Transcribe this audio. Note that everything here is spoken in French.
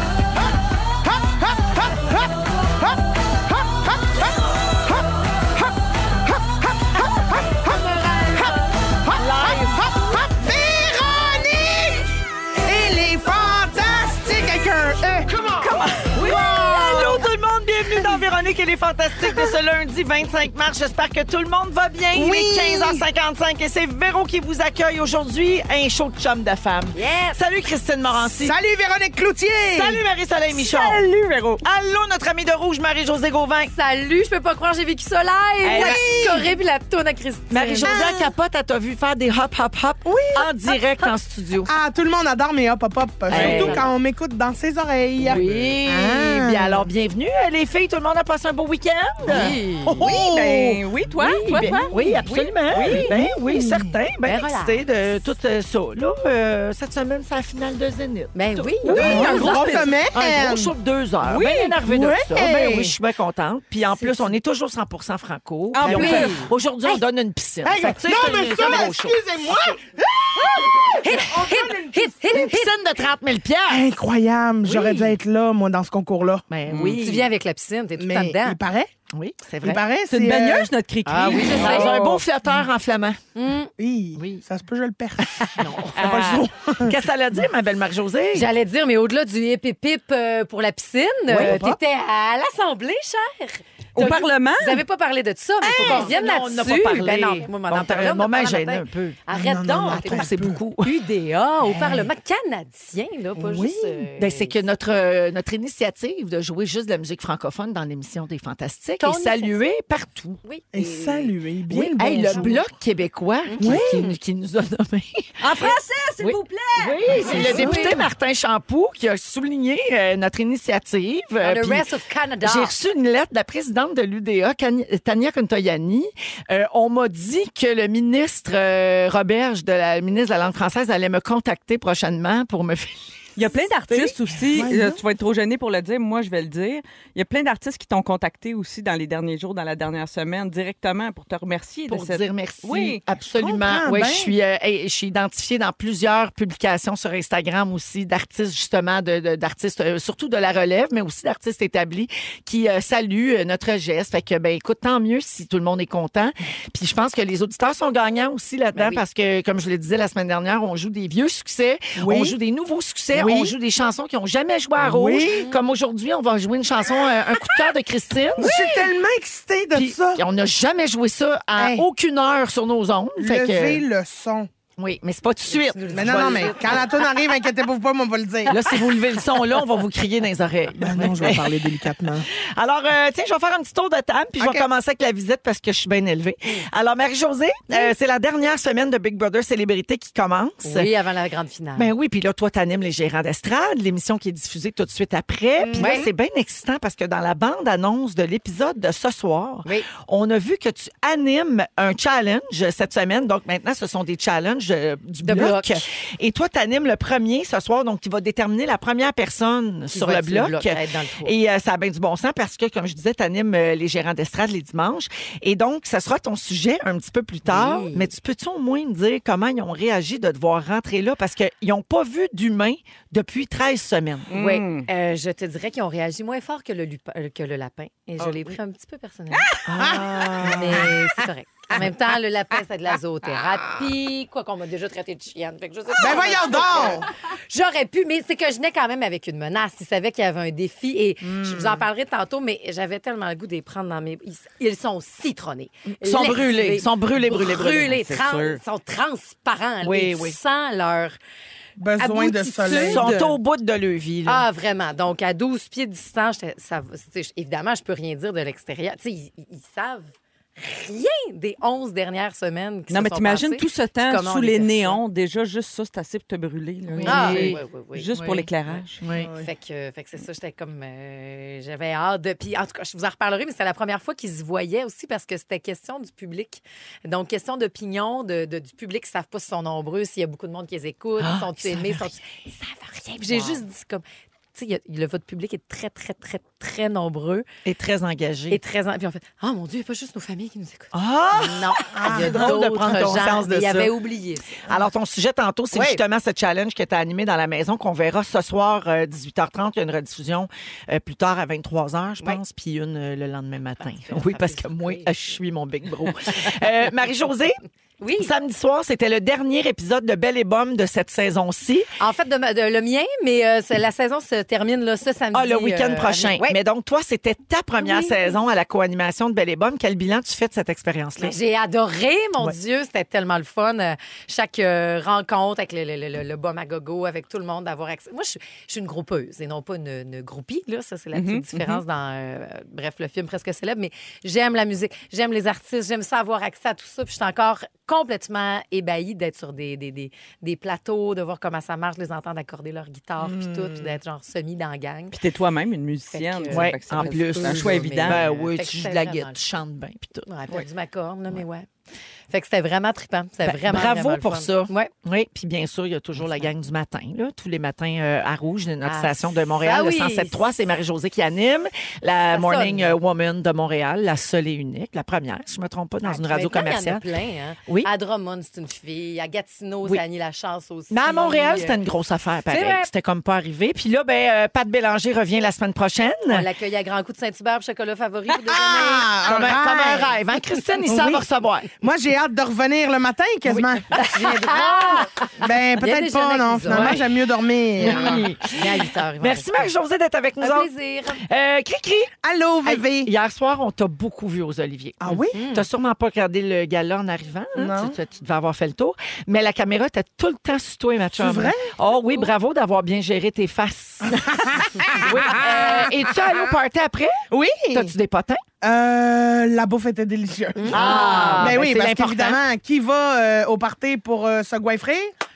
Véronique et les Fantastiques de ce lundi 25 mars. J'espère que tout le monde va bien. Oui. Il est 15h55 et c'est Véro qui vous accueille aujourd'hui. Un show de chum de femme. Yes. Salut Christine Morancy. Salut Véronique Cloutier! Salut Marie-Soleil Michon. Salut, Véro. Allô notre amie de rouge Marie-Josée Gauvin. Salut, je peux pas croire, j'ai vécu ça live. La oui. Corée puis la tourne à Christine. Marie-Josée elle capote, elle t'a vu faire des hop hop hop en direct en studio. Ah, tout le monde adore mes hop hop hop. Hey. Surtout quand on m'écoute dans ses oreilles. Oui. Ah. Bien alors bienvenue les filles, tout le monde a passé un beau week-end. Oui. Oh, oh. Oui, ben oui, toi, Oui, toi, ben- toi. Oui, absolument. Oui, ben, oui certain. Ben, Ben, excité de tout euh, ça. Là, euh, cette semaine, c'est la finale de Zénith. Ben oui. Oui, un gros sommet. Un gros show de deux heures. Oui. Bien énervé de ça. Ben oui, je suis bien contente. Puis en plus, on est toujours 100% franco. En plus. Aujourd'hui, on donne une piscine. Non, mais c'est un ça, excusez-moi. Une piscine de 30 000 Incroyable. J'aurais dû être là, moi, dans ce concours-là. Ben oui. Tu viens avec la piscine, t'es tout Mais le temps dedans. il paraît. Oui, c'est Il vrai. paraît. C'est une euh, baigneuse, notre cri Ah oui, je sais. J'ai un beau flotteur en flamand. Oui. Oui. Ça se peut, je le perds. non, c'est pas le show. Qu'est-ce que ça a dit, ma belle Marie-Josée? J'allais dire, mais au-delà du hip hip euh, pour la piscine, euh, papa. t'étais à l'Assemblée, cher. Au Parlement? Vous avez pas parlé de ça, mais il faut qu'on revienne non, on n'a pas parlé. Ben non, moi, m'en parler, moment parle gêné un peu. Arrête Non, non, non, donc. C'est beaucoup. UDA au Parlement canadien, là, pas Oui. juste... euh, Ben, c'est que notre, euh, notre initiative de jouer juste de la musique francophone dans l'émission des Fantastiques Ton est saluée partout. Oui. Et saluez bien Oui, le hey, le bonjour. Bloc québécois qui, Oui. qui- qui nous a nommés. En français, s'il Oui. vous plaît! Oui, c'est le député Martin Champoux qui a souligné euh, notre initiative. Euh, The rest of Canada. J'ai reçu une lettre de la présidente de l'UDA, Tania Kuntoyani. Euh, on m'a dit que le ministre euh, Roberge, de la ministre de la langue française, allait me contacter prochainement pour me Il y a plein d'artistes aussi. Euh, tu vas être trop gêné pour le dire, moi je vais le dire. Il y a plein d'artistes qui t'ont contacté aussi dans les derniers jours, dans la dernière semaine, directement pour te remercier pour de cette. dire merci. Oui, absolument. je suis, euh, je suis identifiée dans plusieurs publications sur Instagram aussi d'artistes justement, de- de- d'artistes euh, surtout de la relève, mais aussi d'artistes établis qui euh, saluent euh, notre geste. Fait que ben écoute, tant mieux si tout le monde est content. Puis je pense que les auditeurs sont gagnants aussi là-dedans Ben oui. parce que comme je le disais la semaine dernière, on joue des vieux succès, Oui. on joue des nouveaux succès, Oui. on joue des chansons qui ont jamais joué à rouge. Oui. Comme aujourd'hui, on va jouer une chanson euh, un coup de cœur de Christine. Je suis tellement excitée de Puis, ça. on n'a jamais joué ça à Hey. aucune heure sur nos ondes. Fait que- Levez le son. Oui, mais c'est pas tout de suite. Mais non, non, mais quand la tourne arrive, inquiétez-vous pas, moi, on va le dire. Là, si vous levez le son, là, on va vous crier dans les oreilles. Ben non, je vais parler délicatement. Alors, euh, tiens, je vais faire un petit tour de table, puis je vais commencer avec la visite parce que je suis bien élevée. Alors, Marie-Josée, euh, c'est la dernière semaine de Big Brother Célébrité qui commence. Oui, avant la grande finale. Ben oui, puis là, toi, t'animes les gérants d'estrade, l'émission qui est diffusée tout de suite après. Puis là, Oui. c'est bien excitant parce que dans la bande-annonce de l'épisode de ce soir, Oui. on a vu que tu animes un challenge cette semaine. Donc maintenant, ce sont des challenges euh, du bloc. bloc. Et toi, tu animes le premier ce soir, donc qui va déterminer la première personne Qui sur le bloc. le. Et euh, ça a bien du bon sens parce que, comme je disais, tu animes les gérants d'estrade les dimanches. Et donc, ça sera ton sujet un petit peu plus tard. Oui. Mais tu peux-tu au moins me dire comment ils ont réagi de devoir rentrer là? Parce qu'ils n'ont pas vu d'humain depuis 13 semaines. Oui, Mm. euh, je te dirais qu'ils ont réagi moins fort que le, lupa- euh, que le lapin. Et je Ah, l'ai oui. pris un petit peu personnellement. Ah! Mais c'est correct. En même temps, le lapin, c'est de la zoothérapie. Quoi qu'on m'a déjà traité de chienne. Fait que je sais pas. Ben voyons donc! J'aurais pu, mais c'est que je venais quand même avec une menace. Ils savaient qu'il y avait un défi et je vous en Hmm. parlerai tantôt, mais j'avais tellement le goût de les prendre dans mes. Ils, ils sont citronnés. Ils sont brûlés. Ils sont brûlés, brûlés, brûlés. trans-. Ils sont transparents. Oui, oui. sens leur. Besoin de soleil. Ils sont au bout de leur vie. là. Ah, vraiment. Donc, à 12 pieds de distance, ça, évidemment, je peux rien dire de l'extérieur. Tu sais, ils savent rien des 11 dernières semaines qui Non, se mais sont t'imagines passées. tout ce Puis temps comment sous on les néons. Déjà, juste ça, c'est assez pour te brûler. là. Ah, oui, oui, oui, oui. Juste pour Oui. l'éclairage. Oui. Fait que, fait que c'est ça, j'étais comme. euh, J'avais hâte de. Puis en tout cas, je vous en reparlerai, mais c'est la première fois qu'ils se voyaient aussi parce que c'était question du public. Donc, question d'opinion de, de- du public qui ne savent pas si sont nombreux, s'il y a beaucoup de monde qui les écoute, Ah, sont-ils ils aimés, sont Ils savent rien. Puis J'ai juste dit comme. Tu sais, il le vote public est très, très, très, très nombreux Et très engagé. et très. en- Puis on fait Ah mon Dieu, il n'y a pas juste nos familles qui nous écoutent. Ah! Non, il y a c'est drôle de prendre gens. conscience de Il ça. avait oublié ça. Alors, ton sujet tantôt, c'est Oui. justement ce challenge que tu as animé dans la maison qu'on verra ce soir, euh, 18h30. Il y a une rediffusion euh, plus tard à 23h, je Oui. pense, puis une euh, le lendemain matin. Oui, parce que moi, je suis mon big bro. Euh, Marie-Josée, Oui. samedi soir, c'était le dernier épisode de Belle et Bomme de cette saison-ci. En fait, de, ma- de- le mien, mais euh, la saison se termine là, ce samedi. Ah, le week-end euh, prochain. ouais. Mais donc, toi, c'était ta première Oui. saison à la co-animation de Belle et Bomme. Quel bilan tu fais de cette expérience-là? Ben, J'ai adoré, mon Ouais. Dieu, c'était tellement le fun. Euh, Chaque euh, rencontre avec le, le, le, le, le bum à gogo, avec tout le monde, d'avoir accès. Moi, je, suis- je suis une groupeuse et non pas une, une groupie. Là. Ça, c'est la petite Mhm, différence dans, euh, bref, le film presque célèbre. Mais j'aime la musique, j'aime les artistes, j'aime ça avoir accès à tout ça. Puis je suis encore complètement ébahie d'être sur des, des, des, des plateaux, de voir comment ça marche, de les entendre accorder leur guitare, puis tout, puis d'être genre semi dans la gang. Puis t'es toi-même une musicienne. Que- Ouais, en plus. C'est un choix évident. Ben oui, tu joues de la guitare, tu chantes bien, puis tout. Ouais, perdu ma corne, là, mais ouais. Fait que c'était vraiment trippant. C'était Ben, vraiment, bravo vraiment pour ça. Ouais. Oui, puis bien sûr, il y a toujours la gang du matin, là, tous les matins euh, à Rouge, de notre Ah, station de Montréal, ça le oui. 107.3, c'est Marie-Josée qui anime, la Ça Morning sonne. euh, Woman de Montréal, la seule et unique, la première, si je ne me trompe pas, dans Ah, une radio commerciale. Il y en a plein. Hein? Oui. À Drummond, c'est une fille. À Gatineau, Oui. c'est Annie Lachance aussi. Mais à Montréal, c'était une grosse affaire, pareil. C'était comme pas arrivé. Puis là, ben, euh, Pat Bélanger revient la semaine prochaine. On l'accueille à Grand Coup de Saint-Hubert, chocolat favori pour déjeuner. Ah, Comme un, un comme un rêve. rêve. Hein? Christine, il s'en Oui. va recevoir. Moi, j'ai hâte de revenir le matin, quasiment. Tu viendras. Ben, peut-être pas, non. Finalement, j'aime mieux dormir. Oui. Viens à 8 heures. Merci, Marie-Josée, d'être avec nous Un autres. plaisir. Euh, Cri-cri. Allô, bébé. hier soir, on t'a beaucoup vu aux Oliviers. Ah oui? Tu n'as sûrement pas regardé le gala en arrivant. hein? Non. Tu, tu- tu devais avoir fait le tour. Mais la caméra était tout le temps sur toi et ma chum. vrai? Oh oui, bravo d'avoir bien géré tes faces. oui. Euh, Es-tu allé au party après? Oui. T'as-tu des potins? Euh, la bouffe était délicieuse. Ah, ben ben oui, c'est parce qu'évidemment, qui va euh, au party pour euh, se goiffrer?